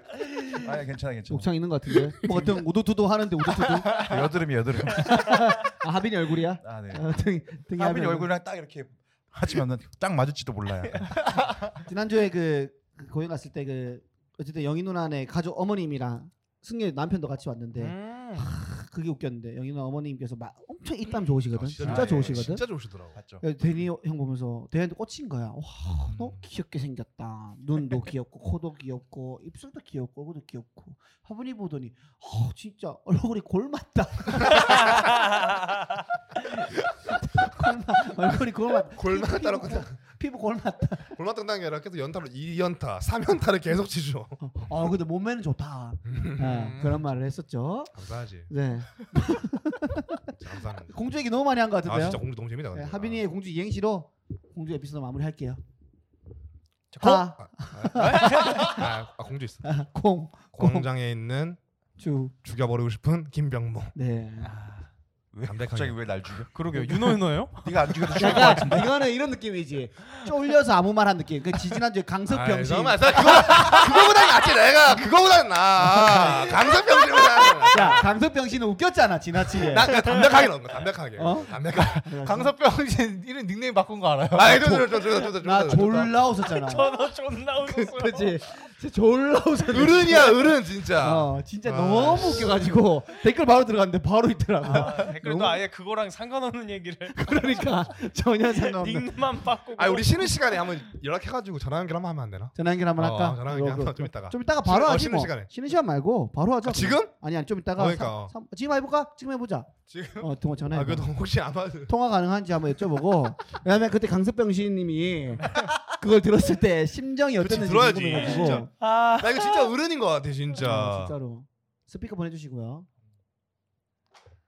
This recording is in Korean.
아니 예, 괜찮아 괜찮아. 옥창 있는 것 같은데 뭐 어떤 우두두두 하는데 우두두두 여드름이 여드름. 아 하빈이 얼굴이야? 아 네. 어, 등, 등이 하빈이 얼굴이랑 딱 이렇게 하지면은 딱 맞을지도 몰라요. 지난주에 그 고향 갔을 때 그 어쨌든 영희 누나네 가족 어머님이랑 승리 남편도 같이 왔는데 음. 그게 웃겼는데 영희 누나 어머님께서 막 엄청 입담 좋으시거든 아, 진짜, 아, 예, 좋으시거든 진짜 좋으시더라고. 봤죠. 그래서 대니 형 보면서 대한테 꽂힌 거야 와 너 귀엽게 생겼다 눈도 귀엽고 코도 귀엽고 입술도 귀엽고 얼굴도 귀엽고 하빈이 보더니 어 진짜 얼굴이 골맞다 골마, 얼굴이 골맞다 골마 피부, 따로 피부, 피부 골맞다 골마 등당이 아니라 계속 연타로 2연타, 3연타를 계속 치죠. 어 근데 몸매는 좋다 음. 네, 그런 말을 했었죠 감사하지. 네 진짜 감사합니다. 공주 얘기 너무 많이 한 것 아 같은데요 진짜 공주 너무 재밌다. 네, 근데. 하빈이의 공주 이행시로 공주 에피소드 마무리할게요 아, 아, 아, 아, 아, 공주 있어. 다공주 공장에 있는 죽여버리고 싶은 김병모. 네. 아, 왜 담백하게. 갑자기 왜 날 죽여? 그러게요. 윤호 윤호예요? 네가 안 죽여도 죽을 것 같은데. 약간 이거는 이런 느낌이지. 쫄려서 아무 말 한 느낌. 그 지지난주 에 강석 병신. 정말 아, 나 그거 그거보다 낫지 내가 그거보다 아. 나 강사병신보다. 야, 강석 병신은 웃겼잖아 지나치게. 나 그냥 담백하게 넣은 거 담백하게. 네. 어? 담백하게. 강사병신 이름 닉네임 바꾼 거 알아요? 아, 저저저저저 나 졸라 웃었잖아. 저도 존나 웃었어요. 그렇지. 졸라 웃었어. 어른이야 어른 진짜. 어, 진짜 아, 너무 웃겨가지고 댓글 바로 들어갔는데 바로 있더라고. 아, 댓글도 너무- 아예 그거랑 상관없는 얘기를 그러니까 전혀 상관없는. 닉네임만 바꾸고. 아 우리 쉬는 시간에 한번 연락해가지고 전화 연결 한번 하면 안 되나? 전화 연결 한번 어, 할까? 전화 연결 한번 좀 이따가. 좀 이따가 바로 쉬- 어, 하지 쉬는 뭐. 시간에. 쉬는 시간 말고 바로 하자. 아, 지금? 아니 아니 좀 이따가. 그러니까, 삼- 어. 삼- 지금 해볼까? 지금 해보자. 지금? 어 통화 전화. 아 그래도 혹시 아마 통화 가능한지 한번 여쭤보고 왜냐면 그때 강습병신님이 그걸 들었을 때 심정이 그치, 어땠는지 들어야지, 궁금해가지고 진짜. 아 나 이거 진짜 어른인 것 같아 아, 진짜. 진짜로 스피커 보내주시고요